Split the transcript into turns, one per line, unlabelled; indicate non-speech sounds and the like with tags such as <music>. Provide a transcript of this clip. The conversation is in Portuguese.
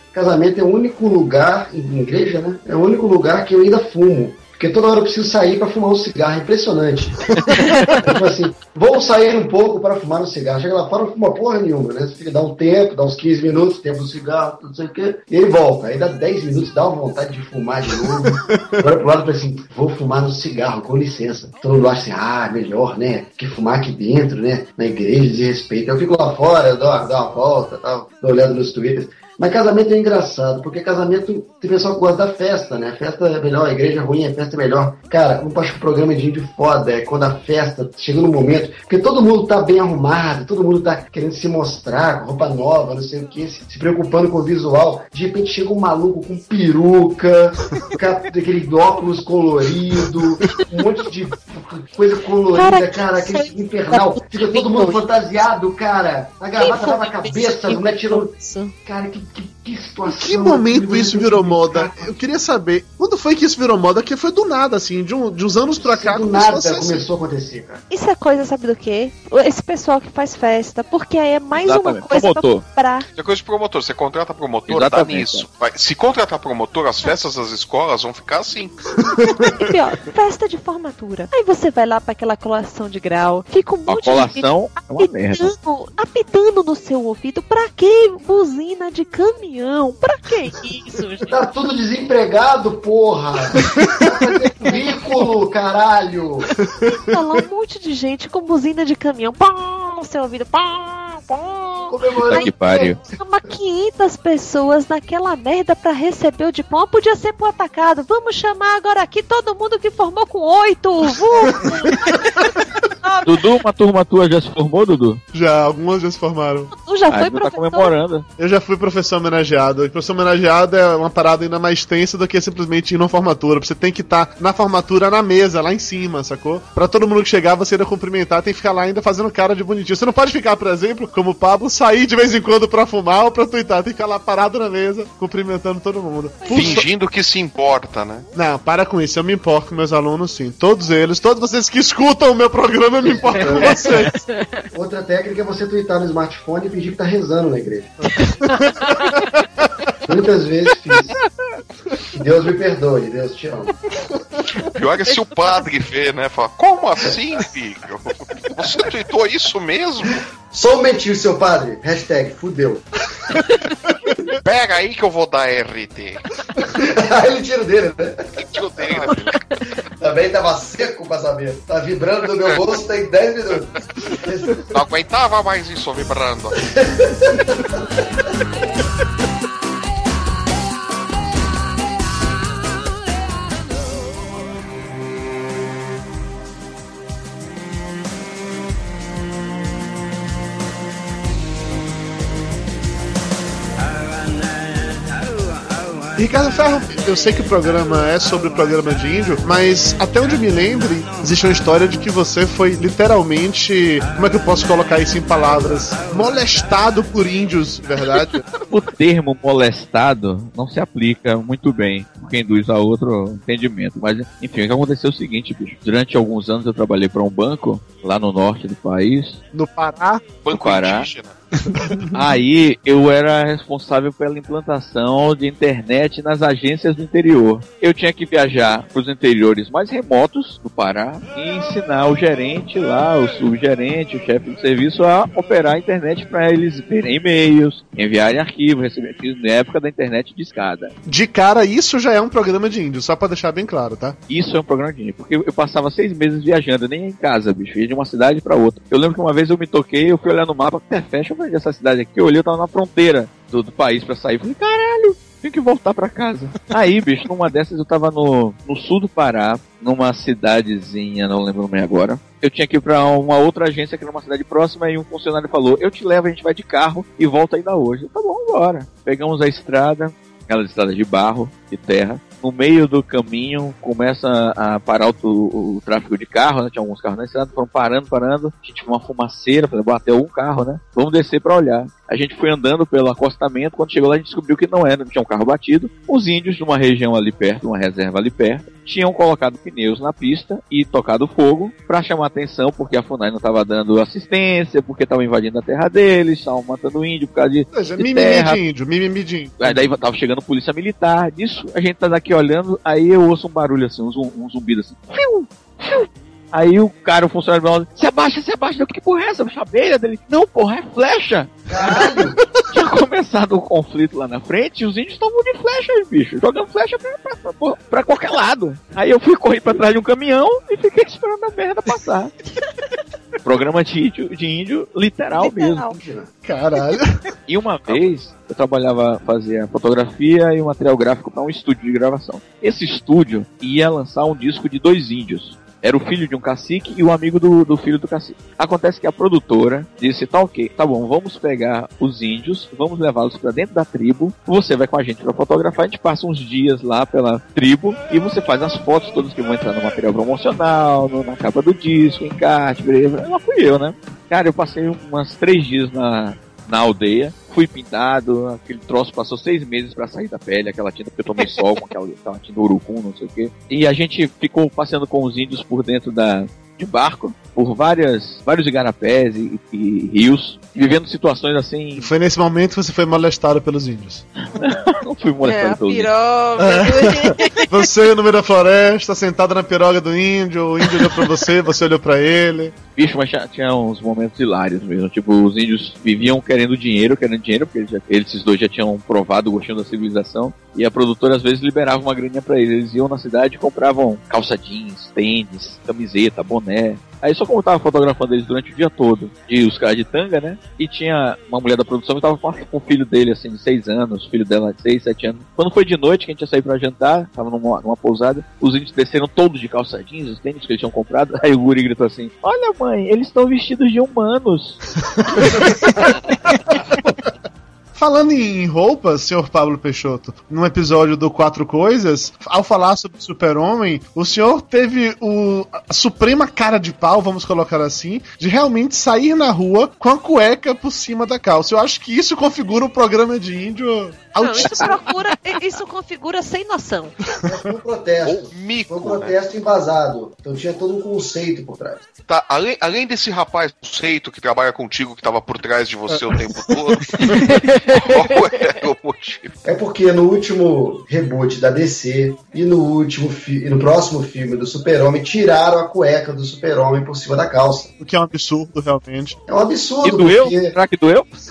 Casamento é o único lugar, em igreja, né? É o único lugar que eu ainda fumo. Porque toda hora eu preciso sair pra fumar um cigarro, é impressionante. <laughs> tipo assim, vou sair um pouco para fumar um cigarro. Chega lá fora, não fuma porra nenhuma, né? Você fica, dá um tempo, dá uns 15 minutos, tempo do cigarro, não sei o quê, e ele volta. Aí dá 10 minutos, dá uma vontade de fumar de novo. Agora pro lado assim, vou fumar no cigarro, com licença. Todo mundo acha assim, ah, melhor, né? Que fumar aqui dentro, né? Na igreja, de respeito. Eu fico lá fora, eu dou, dou uma volta, tal, tô olhando nos twitters. Mas casamento é engraçado, porque casamento tem pessoal que gosta da festa, né? Festa é melhor, a igreja é ruim, a festa é melhor. Cara, eu acho que o programa de índio foda é quando a festa chega no momento, porque todo mundo tá bem arrumado, todo mundo tá querendo se mostrar com roupa nova, não sei o que, se, se preocupando com o visual. De repente chega um maluco com peruca, <laughs> com aquele óculos colorido, um monte de coisa colorida,
Cara,
cara,
que
aquele infernal. Fica todo mundo fantasiado, cara. A gravata tá na cabeça, a mulher tirou. Cara, que, Thank you. Que, que situação.
Que momento isso virou moda? Eu queria saber, quando foi que isso virou moda? Que foi do nada, assim, de, um- de uns anos pra cá.
Do
começou a
nada
assim.
começou a acontecer, cara.
Isso é coisa, sabe do quê? Esse pessoal que faz festa, porque aí é mais
Exatamente,
uma coisa
promotor.
pra comprar.
É coisa de promotor. Você contrata promotor,
Exatamente,
tá nisso. Se contratar promotor, as festas das escolas vão ficar assim.
E pior, festa de formatura. Aí você vai lá pra aquela colação de grau, fica um
A
monte de gente
colação é uma merda.
apitando, no seu ouvido. Pra que buzina de caminhão? Pra que isso, gente? <laughs>
Tá tudo desempregado, porra! <laughs> Vai fazer currículo, caralho!
Tá lá um monte de gente com buzina de caminhão. Pá, no seu ouvido. Pá, pá.
Puta que pariu.
Chama 500 pessoas naquela merda pra receber o diploma. Podia ser pro atacado. Vamos chamar agora aqui todo mundo que formou com oito. <laughs>
Dudu, uma turma tua já se formou, Dudu?
Já, algumas já se formaram.
Tu já
Ah,
foi
tá
professor?
comemorando.
Eu já fui professor homenageado. E professor homenageado é uma parada ainda mais tensa do que simplesmente ir na formatura. Você tem que estar na formatura na mesa, lá em cima, sacou? Pra todo mundo que chegar, você ainda cumprimentar, tem que ficar lá ainda fazendo cara de bonitinho. Você não pode ficar, por exemplo, como o Pablo, sair de vez em quando pra fumar ou pra tuitar. Tem que ficar lá parado na mesa, cumprimentando todo mundo.
Fingindo que se importa, né?
Não, para com isso. Eu me importo com meus alunos, sim. Todos eles, todos vocês que escutam o meu programa, eu me importo com vocês.
Outra técnica é você twittar no smartphone e fingir que tá rezando na igreja. <laughs> Muitas vezes fiz. Deus me perdoe, Deus te amo.
Pior é se o padre vê, né? Fala, como assim, filho? Você tweetou isso mesmo?
Um mentir, seu padre. Hashtag fudeu.
Pega aí que eu vou dar RT. <laughs>
Aí ele tira o dele, né?
Tiro dele, né, filho?
Também tava seco pra saber. Tá vibrando no meu bolso tem 10 minutos.
Não aguentava mais isso vibrando. <laughs>
Ricardo Ferro, eu sei que o programa é sobre o programa de índio, mas até onde me lembre, existe uma história de que você foi literalmente, como é que eu posso colocar isso em palavras? Molestado por índios, verdade? <laughs>
O termo molestado não se aplica muito bem, porque induz a outro entendimento. Mas, enfim, o que aconteceu é o seguinte, bicho. Durante alguns anos eu trabalhei para um banco, lá no norte do país,
No Pará,
Banco
Pará.
indígena. <laughs>
Aí eu era responsável pela implantação de internet nas agências do interior. Eu tinha que viajar para os interiores mais remotos do Pará e ensinar o gerente lá, o subgerente, o chefe do serviço a operar a internet para eles verem e-mails, enviarem arquivos, receber arquivos na época da internet de escada.
de cara, isso já é um programa de índio, só pra deixar bem claro, tá?
Isso é um programa de índio, porque eu passava seis meses viajando, nem em casa, bicho, ia de uma cidade pra outra. Eu lembro que uma vez eu me toquei, eu fui olhar no mapa, até fecha, eu falei, essa cidade aqui, eu olhei, eu tava na fronteira do, do país pra sair. Falei, caralho, tenho que voltar pra casa. <laughs> Aí, bicho, numa dessas eu tava no, no sul do Pará, numa cidadezinha, não lembro o nome agora. Eu tinha que ir pra uma outra agência que era uma cidade próxima e um funcionário falou: Eu te levo, a gente vai de carro e volta ainda hoje. Eu, tá bom, bora. Pegamos a estrada, aquela estrada de barro, de terra. No meio do caminho começa a parar o, o- o tráfego de carro, né? Tinha alguns carros na estrada, foram parando, parando. A gente uma fumaceira, falei, bateu um carro, né? Vamos descer pra olhar. A gente foi andando pelo acostamento, quando chegou lá a gente descobriu que não era, não tinha um carro batido. Os índios de uma região ali perto, uma reserva ali perto, tinham colocado pneus na pista e tocado fogo para chamar atenção, porque a FUNAI não estava dando assistência, porque estava invadindo a terra deles, estavam matando índio por causa de,
Ou seja,
de
mimimi
terra.
de índio, mimimi de índio.
Aí daí tava chegando polícia militar. Disso a gente tá daqui aqui olhando, aí eu ouço um barulho assim, um, um zumbido assim. Fiu, fiu. Aí o cara, o funcionário me olha, se abaixa, se abaixa, Eu, que porra é essa? Abelha dele. Não, porra, é flecha.
Caralho! <laughs>
Tinha começado o conflito lá na frente e os índios estavam de flechas, bicho, jogando flecha pra, pra, pra- pra qualquer lado. Aí eu fui correr pra trás de um caminhão e fiquei esperando a merda passar. <laughs> Programa de índio, de índio literal,
Literal.
mesmo.
Caralho.
E uma vez eu trabalhava, fazia fotografia e um material gráfico para um estúdio de gravação. Esse estúdio ia lançar um disco de dois índios. Era o filho de um cacique e o amigo do, do filho do cacique. Acontece que a produtora disse: tá ok, tá bom, vamos pegar os índios, vamos levá-los para dentro da tribo. Você vai com a gente para fotografar, a gente passa uns dias lá pela tribo e você faz as fotos todas que vão entrar no material promocional, no- na capa do disco, encarte, beleza. Lá fui eu, né? Cara, eu passei umas três dias na, na aldeia. Fui pintado, aquele troço passou seis meses pra sair da pele, aquela tinta que eu tomei sol com aquela, <laughs> aquela tinta urucum, não sei o quê. E a gente ficou passeando com os índios por dentro da de barco, por várias, vários igarapés e, e rios, vivendo situações assim.
E foi nesse momento que você foi molestado pelos índios. <laughs>
Não fui
É,
molestado
a
pelos índios.
piroga. <laughs>
Você no meio da floresta, sentado na piroga do índio, o índio olhou pra você, você olhou pra ele.
Bicho, mas tinha, uns momentos hilários mesmo. Tipo, os índios viviam querendo dinheiro, querendo dinheiro, porque eles, já, eles esses dois já tinham provado o gostinho da civilização. E a produtora às vezes liberava uma graninha pra eles. Eles iam na cidade e compravam calça jeans, tênis, camiseta, boné. Aí só como eu tava fotografando eles durante o dia todo, e os caras de tanga, né? E tinha uma mulher da produção que tava com, o filho dele, assim, de 6 anos, filho dela de 6, 7 anos. Quando foi de noite que a gente ia sair pra jantar, tava numa, numa pousada, os índios desceram todos de calça jeans, os tênis que eles tinham comprado. <laughs> Aí o guri gritou assim: Olha, mãe, eles estão vestidos de humanos. <laughs>
Falando em roupas, senhor Pablo Peixoto, num episódio do Quatro Coisas, ao falar sobre o Super-Homem, o senhor teve o, a suprema cara de pau, vamos colocar assim, de realmente sair na rua com a cueca por cima da calça. Eu acho que isso configura o programa de índio
Não, isso, procura, isso configura sem noção.
Foi um protesto.
Mico,
Foi um
né?
protesto embasado. Então tinha todo um conceito por trás.
Tá, além, além desse rapaz conceito que trabalha contigo, que tava por trás de você o tempo todo, <laughs> qual era o <laughs> motivo?
É porque no último reboot da DC e no último e no próximo filme do Super-Homem tiraram a cueca do Super-Homem por cima da calça.
O que é um absurdo, realmente.
É um absurdo.
E doeu?
porque
Será que doeu?